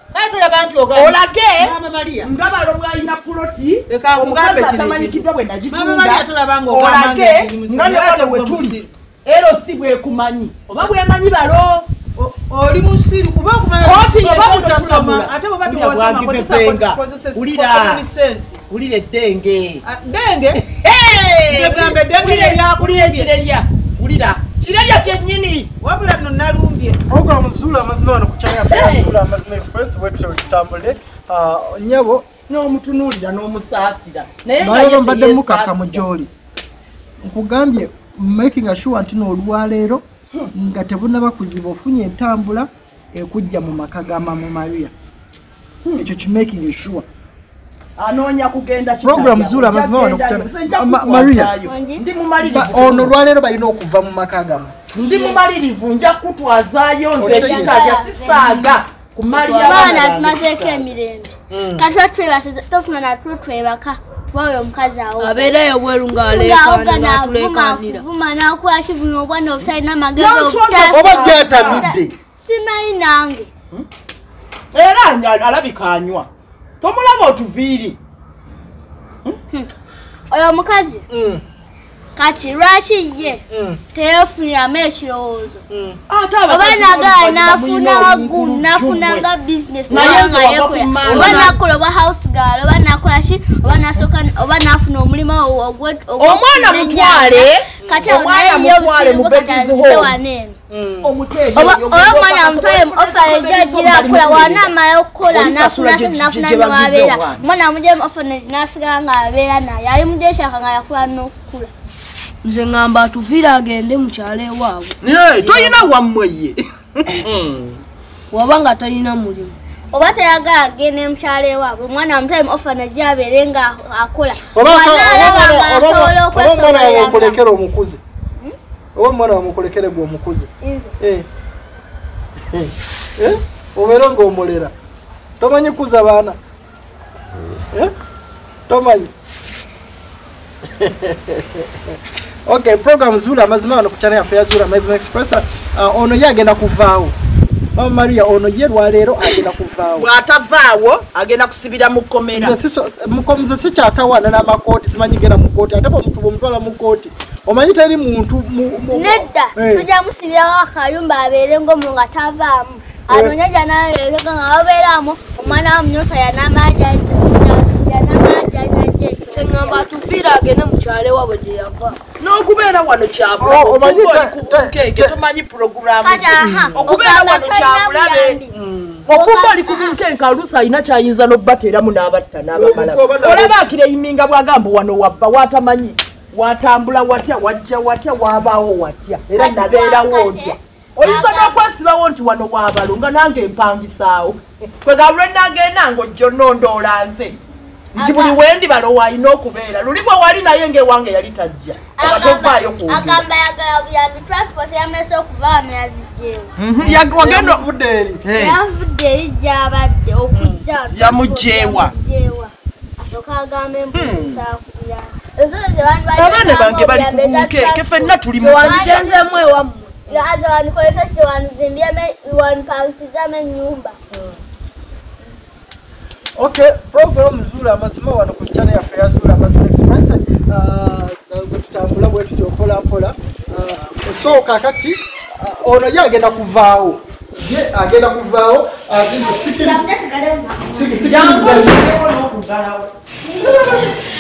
Olage mama maria. ngabalo bwalina puloti omukazi nkugambe atamanyikiddwa bwe tulaba nga olage ogamba nti musiru. nga ne Ate wano gwe we tuli musiru. ero si bwekumanyi oba bwemanyi balo oli musiru kuba Kooti oba yezo butasoma tolabula. ate bweba Wulira. tiwasoma bwagivevenga. Wulira. kozesa wulira eddenge. Denge eddenge? Wulira kirerya kyennyini. Wabula no nalumbye. Program zula amazima wano ku channel ya zula amazima express wetute wetutambule Ah, nyabo n'omutunuulira n'omusaasira. Naye mbadde mukaka mu gyoli. Nkugambye making sure nti n'olwaleero nga tebunaba kuziba ofunye entambula ekujja mu maka ga mama maria. Ekyo kimaking sure? Anoonya kugenda Program zula amazima wano. Maria. Ono olwaleero balina okuva mu maka gamu ndi mumalirivu nja kutwazaayo nze Okitegedde. kitalya sisaaga kumalira baana tumazeeko emirembe. Katuba kubawe omukazi awo abeerayo bweru atuleekaanira kuvuma nakuwa kivuno obwana obutalina magezi oba gyatamidde simanyi nange. Era anya- alabika anywa tomulaba otuviiri oyo omukazi kati lwaki ye? Teyefuniramu ekirowoozo ate oba abakazi nagala b'oluvanyuma mulina nafuna olungulu gu nafunanga bizinesi Naye nga yekola oba nakola oba house girl oba nakola ki oba nasoka oba nafuna omulimu omwana mutwale kati omwana naye ye mutwale mu obusiru bwe kati azise waneeno omuteesa oba oba omwana omutoye mu orphanage agira akula wanamala okukola Olisasula nafuna niwabeera omwana. amugye mu orphanage nasigala ngaabeera naye ali mugyeshaka nga yakula n'okukula nze ŋŋamba atuviire agende mu kyalo ewaabwe. Ye, toyina wammwe ye. Waba nga talina mulimu. Oba teyagala agende mukyalo ewaabwe omwana omutoye mu orphanage abeere nga akola. Oba wanaalaba nga asobola oba omwana omukuze. Oba omukulekere gwe omukuze. Nze. Eh. Eh. Eh? obeera ng'omulera tomanyi kuza baana? Eh? tomanyi okay program zula amazima wano ku channel yaffe ya zula amazima express. Uh, ono ye agenda kuvaawo. Mama maria ono ye lwaleero agenda kuvaawo. Bw'atavaawo agenda kusibira mu kkomera. Nze sikyatawaana n'amakooti simanyi genda mu kooti ate bwomutwala mu kooti omanyi teri muntu mu- mu- nedda Eh. tujja musibirawo akayumba abeere ngomu nga tavaamu. Anonya janaleereka nga babeeramu omwana wamunyosa yanamajaji yanamajajaje nze ŋŋamba atuviire agende mu kyalo ewaabwe gye yava. N'okubeera wano Oh, ta- kyabulakeege tomanyi aha okubeera wano kyabulabe okumba ali ku bunkenke alusi alina kyayinza n'obbateeramu n'abatta n'abamala. Oba nabo- olaba akireyiminga bwagamba wano wabba watamanyi watambula watya wajja watya wabaawo watya era nabeerawo otya oyinza n'okwesibawo nti wano wabalo nga nange empangisaawo kwegabulwe nagenda ngaojjo nondoola nze nti buli wendi balo walina okubeera luli bwe wali naye ng'ewange yali tajja abatovaayo kuwulira agamba yagala buyambi transport yamulese okuva wano yazijjeewo wagenda Yamuvudde eri yavudde eri gyabadde okujja Yamugjeewa. yamugjeewa. asooka agamba embuusakulira ezo abaana bange bali ku bunkeeke fenna tuli mu wandizenzemu ewammwe aza wanikolesa kye wanizimbyemu wanipangisizemu ennyumba okay program zula amazima wano ku yaffe ya zula amazima express. Ah, bwe tutambula bwe tutyo mpola mpola Ah, so kakati ah, ono ye agenda kuvaawo. Ye agenda kuvaawo ah, sikiriza- siki- sikiriziganya-